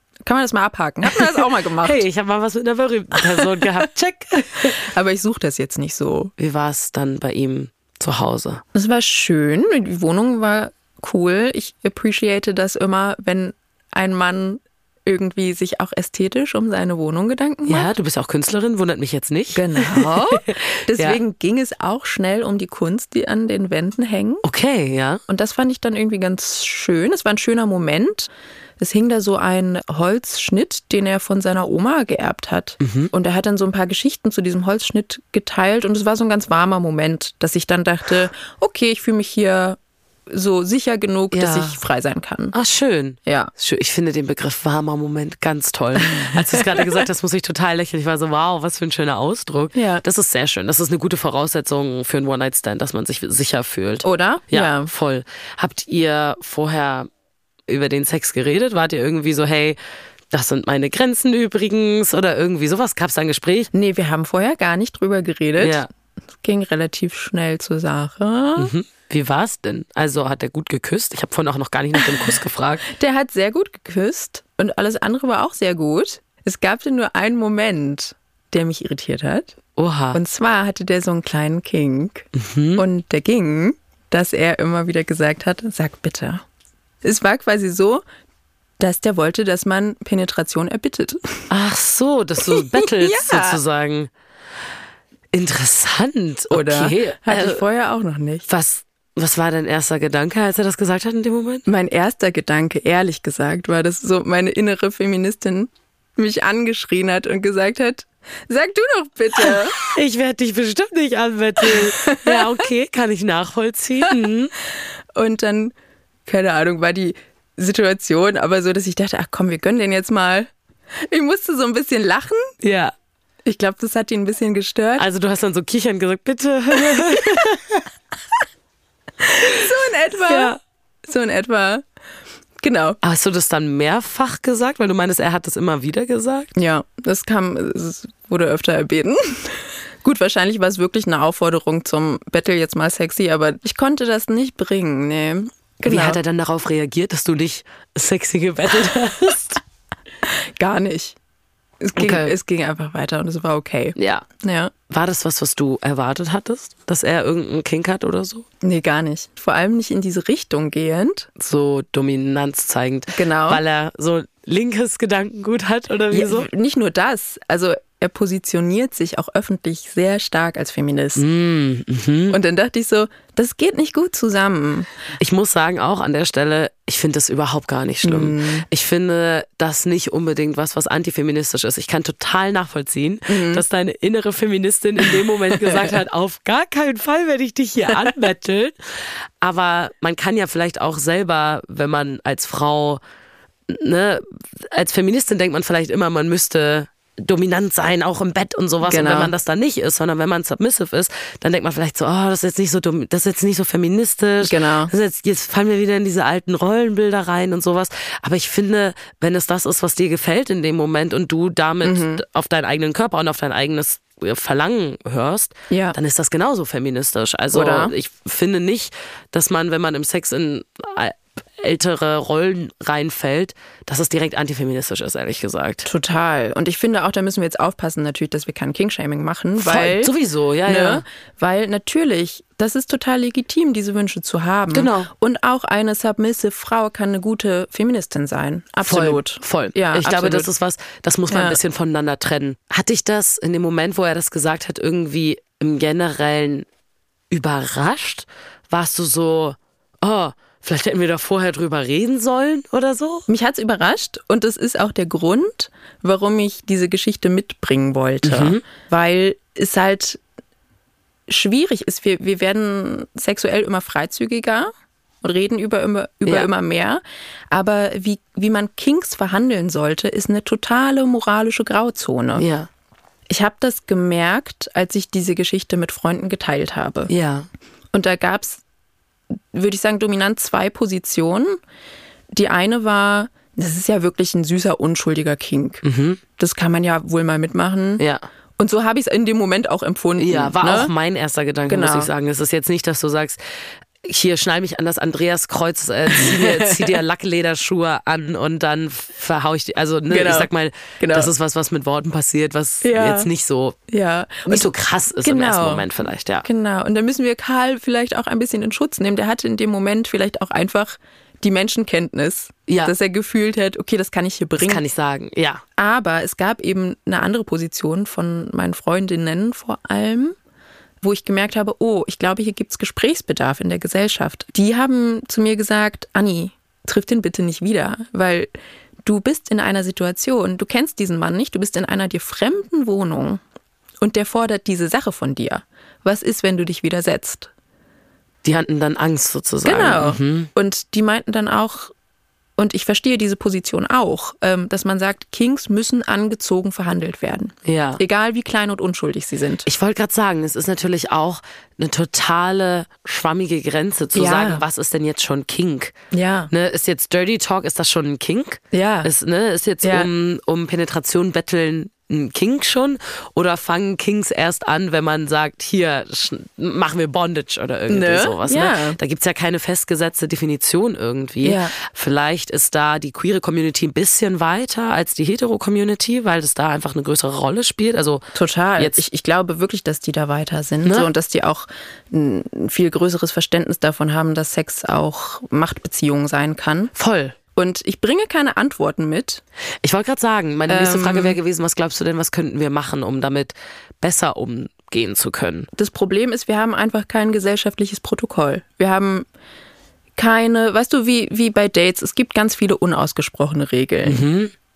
kann man das mal abhaken. Hat man das auch mal gemacht. Hey, ich habe mal was mit einer berühmten Person gehabt. Check. Aber ich suche das jetzt nicht so. Wie war es dann bei ihm zu Hause? Es war schön, die Wohnung war cool. Ich appreciate das immer, wenn ein Mann irgendwie sich auch ästhetisch um seine Wohnung Gedanken macht. Ja, du bist auch Künstlerin, wundert mich jetzt nicht. Genau. Deswegen Ja. ging es auch schnell um die Kunst, die an den Wänden hängen. Okay, ja. Und das fand ich dann irgendwie ganz schön. Es war ein schöner Moment. Es hing da so ein Holzschnitt, den er von seiner Oma geerbt hat. Mhm. Und er hat dann so ein paar Geschichten zu diesem Holzschnitt geteilt. Und es war so ein ganz warmer Moment, dass ich dann dachte, okay, ich fühle mich hier so sicher genug, dass Ja. Ah. ich frei sein kann. Ach, schön. Ja. Schön. Ich finde den Begriff warmer Moment ganz toll. Als du es gerade gesagt hast, muss ich total lächeln. Ich war so, wow, was für ein schöner Ausdruck. Ja. Das ist sehr schön. Das ist eine gute Voraussetzung für einen One-Night-Stand, dass man sich sicher fühlt. Oder? Ja, Oh, Ja. voll. Habt ihr vorher über den Sex geredet? Wart ihr irgendwie so, hey, das sind meine Grenzen übrigens oder irgendwie sowas? Gab es da ein Gespräch? Nee, wir haben vorher gar nicht drüber geredet. Ja. Es ging relativ schnell zur Sache. Hm? Wie war's denn? Also hat er gut geküsst? Ich habe vorhin auch noch gar nicht nach dem Kuss gefragt. Der hat sehr gut geküsst und alles andere war auch sehr gut. Es gab denn nur einen Moment, der mich irritiert hat. Oha. Und zwar hatte der so einen kleinen Kink. Und der ging, dass er immer wieder gesagt hat, sag bitte. Es war quasi so, dass der wollte, dass man Penetration erbittet. Ach so, dass du battles Ja. sozusagen. Interessant, Oder okay. hatte ich Äh, vorher auch noch nicht. was, was war dein erster Gedanke, als er das gesagt hat in dem Moment? Mein erster Gedanke, ehrlich gesagt, war, dass so meine innere Feministin mich angeschrien hat und gesagt hat, sag du doch bitte. Ich werde dich bestimmt nicht anbetteln. ja, okay, kann ich nachvollziehen. Mhm. Und dann, keine Ahnung, war die Situation aber so, dass ich dachte, ach komm, wir gönnen den jetzt mal. Ich musste so ein bisschen lachen. Ja. Ich glaube, das hat ihn ein bisschen gestört. Also du hast dann so kichernd gesagt, bitte. So in etwa. Ja. So in etwa. Genau. Hast du das dann mehrfach gesagt? Weil du meinst, er hat das immer wieder gesagt? Ja, das kam, es wurde öfter erbeten. Gut, wahrscheinlich war es wirklich eine Aufforderung zum Battle jetzt mal sexy, aber ich konnte das nicht bringen, nee. Genau. Wie hat er dann darauf reagiert, dass du dich sexy gebettelt hast? Gar nicht. Es ging, Okay. es ging einfach weiter und es war okay. ja. Ja. War das was, was du erwartet hattest? Dass er irgendeinen Kink hat oder so? Nee, gar nicht. Vor allem nicht in diese Richtung gehend. so Dominanz zeigend. Genau. Weil er so linkes Gedankengut hat oder wieso? Ja, nicht nur das. Also er positioniert sich auch öffentlich sehr stark als Feminist. Mm, mhm. Und dann dachte ich so, das geht nicht gut zusammen. Ich muss sagen, auch an der Stelle, ich finde das überhaupt gar nicht schlimm. Mhm. Ich finde das nicht unbedingt was, was antifeministisch ist. Ich kann total nachvollziehen, Mhm. dass deine innere Feministin in dem Moment gesagt hat, auf gar keinen Fall werde ich dich hier anbetteln. Aber man kann ja vielleicht auch selber, wenn man als Frau, ne, als Feministin denkt man vielleicht immer, man müsste dominant sein, auch im Bett und sowas. Und Genau. wenn man das dann nicht ist, sondern wenn man submissive ist, dann denkt man vielleicht so, oh, das ist jetzt nicht so dumm, das ist jetzt nicht so feministisch. Genau. Das ist Also jetzt, jetzt fallen wir wieder in diese alten Rollenbilder rein und sowas. Aber ich finde, wenn es das ist, was dir gefällt in dem Moment und du damit Mhm. auf deinen eigenen Körper und auf dein eigenes äh, Verlangen hörst, Ja. dann ist das genauso feministisch. Also Oder? ich finde nicht, dass man, wenn man im Sex in äh, ältere Rollen reinfällt, dass es direkt antifeministisch ist, ehrlich gesagt. Total. Und ich finde auch, da müssen wir jetzt aufpassen, natürlich, dass wir kein Kingshaming machen, Voll, weil. sowieso, ja, ne? ja. Weil natürlich, das ist total legitim, diese Wünsche zu haben. Genau. Und auch eine submissive Frau kann eine gute Feministin sein. Absolut. Voll. Ja, ich glaube, absolut. das ist was, das muss man Ja. ein bisschen voneinander trennen. Hat dich das in dem Moment, wo er das gesagt hat, irgendwie im Generellen überrascht? Warst du so, oh, vielleicht hätten wir da vorher drüber reden sollen oder so? Mich hat's überrascht und das ist auch der Grund, warum ich diese Geschichte mitbringen wollte. Mhm. Weil es halt schwierig ist. Wir, wir werden sexuell immer freizügiger und reden über, immer, über Ja. immer mehr. Aber wie, wie man Kings verhandeln sollte, ist eine totale moralische Grauzone. Ja, Ich habe das gemerkt, als ich diese Geschichte mit Freunden geteilt habe. ja. Und da gab's, würde ich sagen, dominant zwei Positionen. Die eine war, das ist ja wirklich ein süßer, unschuldiger Kink. Das kann man ja wohl mal mitmachen. Mhm. Ja. Und so habe ich es in dem Moment auch empfunden. Ja, war ne? auch mein erster Gedanke, muss Genau. ich sagen. Es ist jetzt nicht, dass du sagst, hier schnall mich an das Andreas Kreuz, äh, zieh, dir, zieh dir Lacklederschuhe an und dann verhau ich die. Also ne, Genau. ich sag mal, Genau. das ist was, was mit Worten passiert, was Ja. jetzt nicht so Ja. nicht so krass ist im Genau. ersten Moment vielleicht, ja. Genau. Und da müssen wir Karl vielleicht auch ein bisschen in Schutz nehmen. Der hatte in dem Moment vielleicht auch einfach die Menschenkenntnis, Ja. dass er gefühlt hat, okay, das kann ich hier Das bringen. kann ich sagen, ja. Aber es gab eben eine andere Position von meinen Freundinnen vor allem, wo ich gemerkt habe, oh, ich glaube, hier gibt's Gesprächsbedarf in der Gesellschaft. Die haben zu mir gesagt, Anni, triff den bitte nicht wieder, weil du bist in einer Situation, du kennst diesen Mann nicht, du bist in einer dir fremden Wohnung und der fordert diese Sache von dir. Was ist, wenn du dich widersetzt? Die hatten dann Angst sozusagen. Genau. Und die meinten dann auch, und ich verstehe diese Position auch, ähm, dass man sagt, Kings müssen angezogen verhandelt werden. Ja. Egal wie klein und unschuldig sie sind. Ich wollte gerade sagen, es ist natürlich auch eine totale schwammige Grenze zu Ja. sagen, was ist denn jetzt schon Kink? Ja. Ne, ist jetzt Dirty Talk, ist das schon ein Kink? Ja. Ist, ne, ist jetzt Ah. Ja. um, um Penetration betteln ein Kink schon? Oder fangen Kinks erst an, wenn man sagt, hier sch- machen wir Bondage oder irgendwie Ne? sowas? Ja. Ne? Da gibt's ja keine festgesetzte Definition irgendwie. Ja. Vielleicht ist da die queere Community ein bisschen weiter als die hetero Community, weil es da einfach eine größere Rolle spielt. Also Total. Jetzt- ich, ich glaube wirklich, dass die da weiter sind Ne? so, und dass die auch ein viel größeres Verständnis davon haben, dass Sex auch Machtbeziehung sein kann. voll. Und ich bringe keine Antworten mit. Ich wollte gerade sagen, meine nächste Ähm. Frage wäre gewesen, was glaubst du denn, was könnten wir machen, um damit besser umgehen zu können? Das Problem ist, wir haben einfach kein gesellschaftliches Protokoll. Wir haben keine, weißt du, wie, wie bei Dates, es gibt ganz viele unausgesprochene Regeln. Mhm.